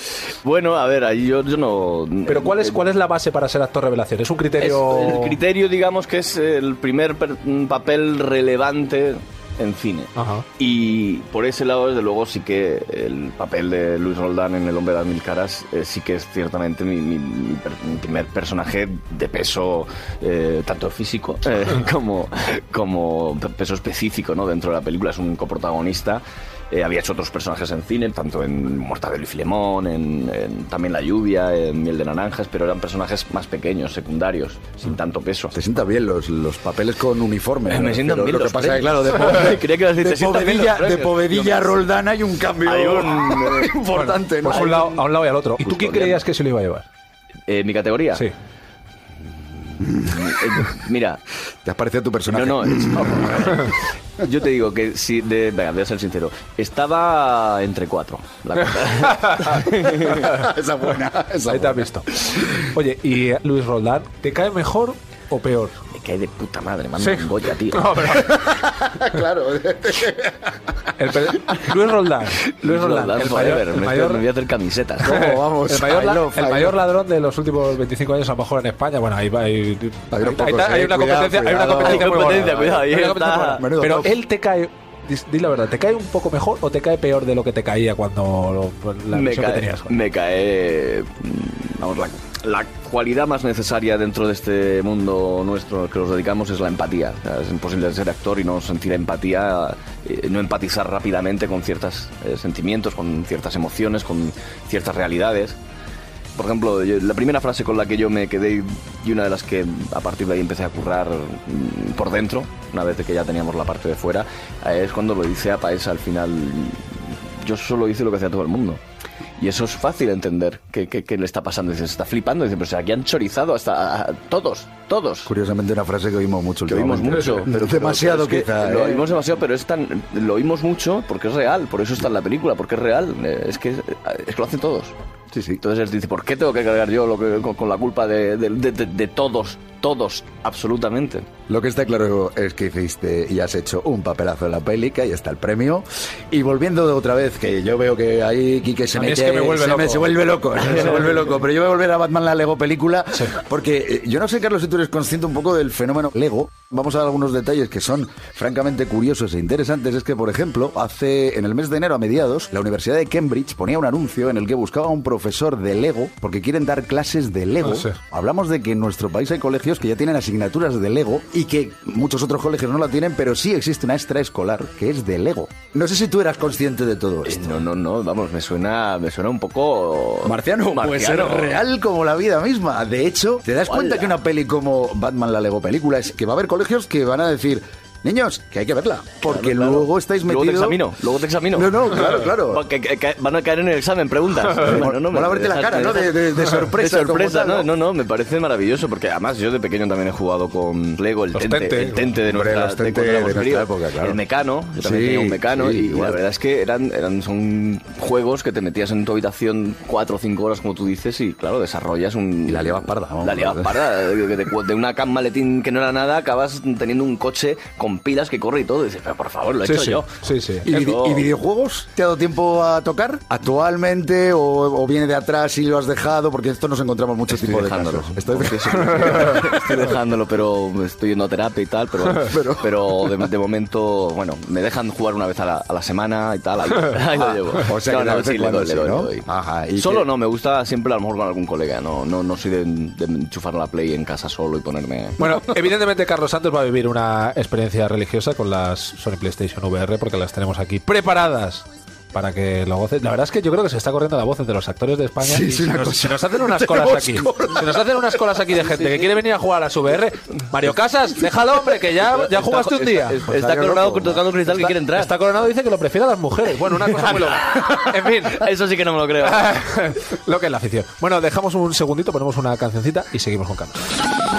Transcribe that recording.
Bueno, a ver, ahí yo, yo no. eh, Pero ¿cuál es, cuál es la base para ser actor revelación? ¿Es un criterio...? Es el criterio, digamos, que es el primer per- papel relevante en cine. Ajá. Y por ese lado, desde luego, sí que el papel de Luis Roldán en El hombre de las mil caras eh, sí que es ciertamente mi, mi- mi per- mi primer personaje de peso, eh, tanto físico eh, como, como pe- peso específico ¿no? dentro de la película. Es un coprotagonista. Eh, había hecho otros personajes en cine, tanto en Mortadelo y Filemón, en, en también La Lluvia, en Miel de Naranjas, pero eran personajes más pequeños, secundarios, sin tanto peso. Te sientan bien los, los papeles con uniforme. Eh, Mm. me ¿no? sientan Pero bien Lo que los pasa es que, claro, premios. de, po- Creía que ibas a decir, de "Te sientan bien los povedilla, de premios". povedilla a Roldán hay un cambio Hay un, eh, importante. ¿no? Pues a un lado, a un lado y al otro. ¿Y tú Justo, quién creías que se lo iba a llevar? Eh, mi categoría. Sí. Eh, Mira, ¿Te has parecido a tu personaje? no, no, es- no. Yo te digo que si, de, venga, voy a ser sincero. Estaba entre cuatro. La Eh. cosa. esa buena, esa Ahí te has buena. visto. Oye, ¿y Luis Roldán te cae mejor o peor? Me cae de puta madre, manda Sí. un Goya, tío. No, pero claro. el pe- Luis Roldán. Luis Roldán, Roldán el forever. mayor, el me, mayor- me voy a hacer camisetas. ¿Cómo vamos? el mayor, I la- love, el I mayor love. ladrón de los últimos 25 años, a lo mejor en España. Bueno, ahí va. Hay, Hay unos ahí- pocos, ahí está- eh, hay una cuidado, competencia, hay una cuidado. competencia muy Competencia, buena. cuidado, ahí Hay una está. competencia muy buena. Menudo Pero top. él te cae. dis- Di la verdad, ¿te cae un poco mejor o te cae peor de lo que te caía cuando lo- la me visión que cae, tenías? me cae, mm, vamos, la, la cualidad más necesaria dentro de este mundo nuestro al que nos dedicamos es la empatía. O sea, es imposible ser actor y no sentir empatía, eh, no empatizar rápidamente con ciertos eh, sentimientos, con ciertas emociones, con ciertas realidades. Por ejemplo, yo- la primera frase con la que yo me quedé y una de las que a partir de ahí empecé a currar mm, por dentro, una vez de que ya teníamos la parte de fuera, eh, es cuando lo dice a Paesa al final, yo solo hice lo que hacía todo el mundo. Y eso es fácil entender que, que- que le está pasando. Dice, se está flipando. Dice, pero si aquí han chorizado hasta a- a- todos, todos. Curiosamente una frase que oímos mucho Que oímos últimamente. mucho. Pero, demasiado pero es que quizá, Lo ¿eh? oímos demasiado, pero es tan, lo oímos mucho porque es real. Por eso está en la película, porque es real. eh, Es que, es que lo hacen todos. Sí, sí. Entonces él dice, ¿por qué tengo que cargar yo lo que- con, con la culpa de, de- de- de- de todos? Todos, absolutamente. Lo que está claro es que hiciste y has hecho un papelazo en la pélica y está el premio. Y volviendo de otra vez, que yo veo que ahí Quique se A mí me, es que me vuelve se loco. se vuelve loco, se me vuelve loco. Pero yo voy a volver a Batman la Lego película, porque eh, yo no sé, Carlos, si tú eres consciente un poco del fenómeno Lego. Vamos a dar algunos detalles que son francamente curiosos e interesantes. Es que, por ejemplo, hace en el mes de enero a mediados, la Universidad de Cambridge ponía un anuncio en el que buscaba a un profesor de Lego porque quieren dar clases de Lego. Ah, sí. Hablamos de que en nuestro país hay colegios que ya tienen asignaturas de Lego y que muchos otros colegios no la tienen, pero sí existe una extraescolar que es de Lego. No sé si tú eras consciente de todo Eh, esto. No, no, no, vamos, me suena, me suena un poco... Marciano, pues era real como la vida misma. De hecho, te das cuenta Hola. que una peli como Batman la Lego película es que va a haber colegios que van a decir, niños, que hay que verla, porque Claro, claro. luego estáis metidos... Luego te examino, luego te examino. No, no, claro, claro. Va- que- que- que van a caer en el examen, preguntas. Bueno, no, me- mola me verte la dejas- cara, me ¿no? dejas- De- de- de sorpresa, De sorpresa, como ¿no? tal, No, no, me parece maravilloso, porque además yo de pequeño también he jugado con Lego, el Los Tente, Tente. el Tente de Hombre, nuestra, los Tente cuando de éramos nuestra críos, época, claro. El Mecano, yo también Sí, tenía un Mecano, sí, y igual. la verdad es que eran, eran son juegos que te metías en tu habitación cuatro o cinco horas, como tú dices, y claro, desarrollas un... Y la liabas parda, vamos. La liabas parda, de, de- de una can maletín que no era nada, acabas teniendo un coche con pilas que corre y todo, y dices, pero por favor, lo he Sí, hecho sí, yo. sí, sí. ¿Y, vide- y videojuegos? ¿Te ha dado tiempo a tocar? ¿Actualmente o, o viene de atrás y lo has dejado? Porque esto nos encontramos muchos Estoy tipos de dejándolo. casos. Estoy- confieso que estoy dejándolo, pero estoy yendo a terapia y tal. Pero, pero... de, de momento, bueno, me dejan jugar una vez a la, a la semana y tal. Ahí, ahí lo llevo. Ah, o sea que de vez sí, en le doy, cuando le doy, sí, ¿no? le doy. Ajá, ¿y Solo qué? no, me gusta siempre a lo mejor con algún colega. No, no, no soy de, de enchufar la play en casa solo y ponerme. Bueno, evidentemente Carlos Santos va a vivir una experiencia religiosa con las Sony PlayStation VR porque las tenemos aquí preparadas para que lo goces. La verdad es que yo creo que se está corriendo la voz entre los actores de España Sí, y es se una nos, cosa. se nos hacen unas Tenemos colas aquí. cola. Se nos hacen unas colas aquí de gente que quiere venir a jugar a las VR. Mario Casas, déjalo, hombre, que ya, ya jugaste un día. Está, Pues salió coronado loco. tocando cristal que quiere entrar. Está coronado dice que lo prefiere a las mujeres. Bueno, una cosa muy loca. En fin. Eso sí que no me lo creo. Lo que es la afición. Bueno, dejamos un segundito, ponemos una cancioncita y seguimos con Carlos.